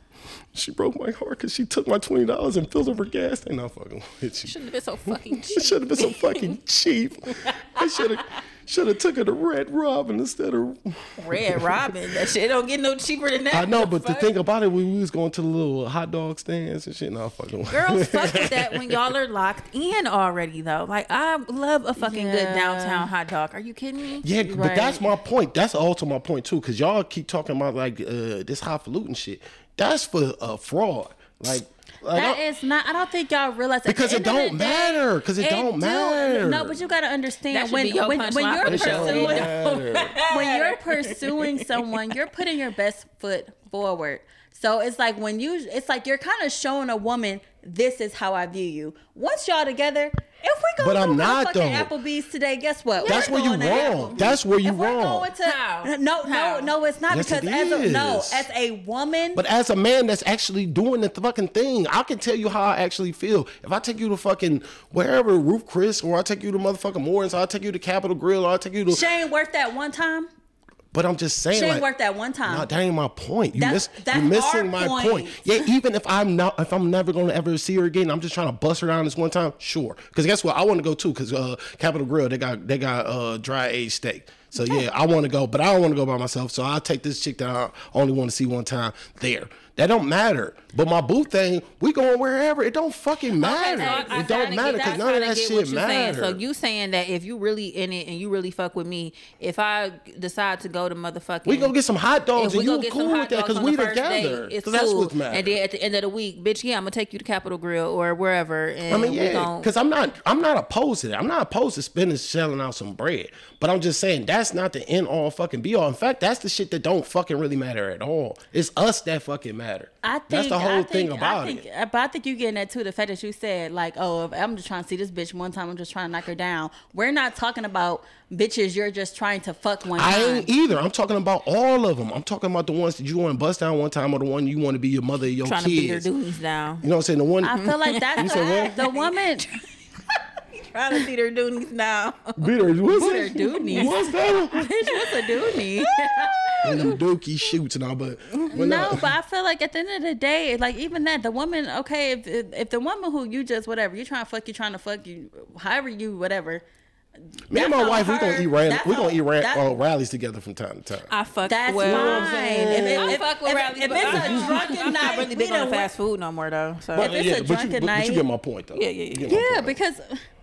she broke my heart because she took my twenty dollars and filled up her gas tank. Not fucking with you. Shouldn't have been so fucking It cheap. should have been so fucking cheap. I should have should have took her to Red Robin instead of. Red Robin. That shit don't get no cheaper than that. I know, The but the fuck? thing about it, we was going to the little hot dog stands and shit. Not fucking. Girls fuck with that when y'all are locked in already though. Like I love a fucking good downtown hot dog. Are you kidding me? Yeah, but that's my point. That's also my point too, because y'all keep talking about like uh, this highfalutin shit. That's for uh, fraud. Like, like That I- is not. I don't think y'all realize at Because it end of the don't day, matter. 'Cause it don't matter. No, but you got to understand That when be your when, when you're for the show. it don't pursuing when you're pursuing someone, you're putting your best foot forward. So it's like when you, it's like you're kind of showing a woman, this is how I view you. Once y'all together, if we go But to I'm not, fucking though. Applebee's today, guess what? That's We're where you going wrong. That's where you If we're wrong. going to- No, How? no, no, it's not Yes, because it as a no, as a woman, But as a man that's actually doing the fucking thing, I can tell you how I actually feel. If I take you to fucking wherever, Ruth's Chris, or I take you to motherfucking Morris, or I take you to Capital Grille, or I take you to. Shane ain't worth that one time. But I'm just saying, She ain't like, worth that one time. No, that ain't my point. You That's- miss, that's you're missing my point. point. Yeah, even if I'm not, if I'm never gonna ever see her again, I'm just trying to bust her down this one time. Sure, because guess what? I want to go too. Because uh, Capital Grille, they got they got uh, dry aged steak. So yeah, I want to go, but I don't want to go by myself. So I'll take this chick that I only want to see one time there. That don't matter. But my boo thing, we going wherever. It don't fucking matter. Okay, so I- I it don't matter because none of that shit what you saying. So you saying that if you really in it and you really fuck with me, if I decide to go to motherfucking, we go get some hot dogs and you cool with hot that because we the first together. date, it's 'Cause that's cool. what's matter. And then at the end of the week, bitch, yeah, I'm gonna take you to Capital Grille or wherever. And I mean, we yeah, because I'm not, I'm not opposed to that. I'm not opposed to spending, shelling out some bread. But I'm just saying that's not the end all fucking be all. In fact, that's the shit that don't fucking really matter at all. It's us that fucking matter. I think that's the whole I thing think, about I think, it. Uh, but I think you getting that too. The fact that you said like, oh, if I'm just trying to see this bitch one time. I'm just trying to knock her down. We're not talking about bitches. You're just trying to fuck one I time. ain't either. I'm talking about all of them. I'm talking about the ones that you want to bust down one time, or the one you want to be your mother, your trying to beat her kids. doonies down. You know what I'm saying? The one I feel like that's said what? the woman. Trying to beat her doonies down. beaters. What's Beat her it? doonies. What's that? Bitch, what's a doonie? And them dookie shoots and all, but, but no, but I feel like at the end of the day, like even that, the woman, okay, if if, if the woman who you just whatever you trying to fuck, you trying to fuck you, however you whatever. me and my on wife, we gonna eat ran- That's we gonna eat ran- that- uh, Rally's together from time to time. I fuck That's well. fine. If, it, I if, fuck with if, Rally's, if but it's I'm- a drunken I'm not really big on fast food no more though. So If it's a but you, drunken but, but you get my point though. Yeah, yeah, yeah. yeah, point. because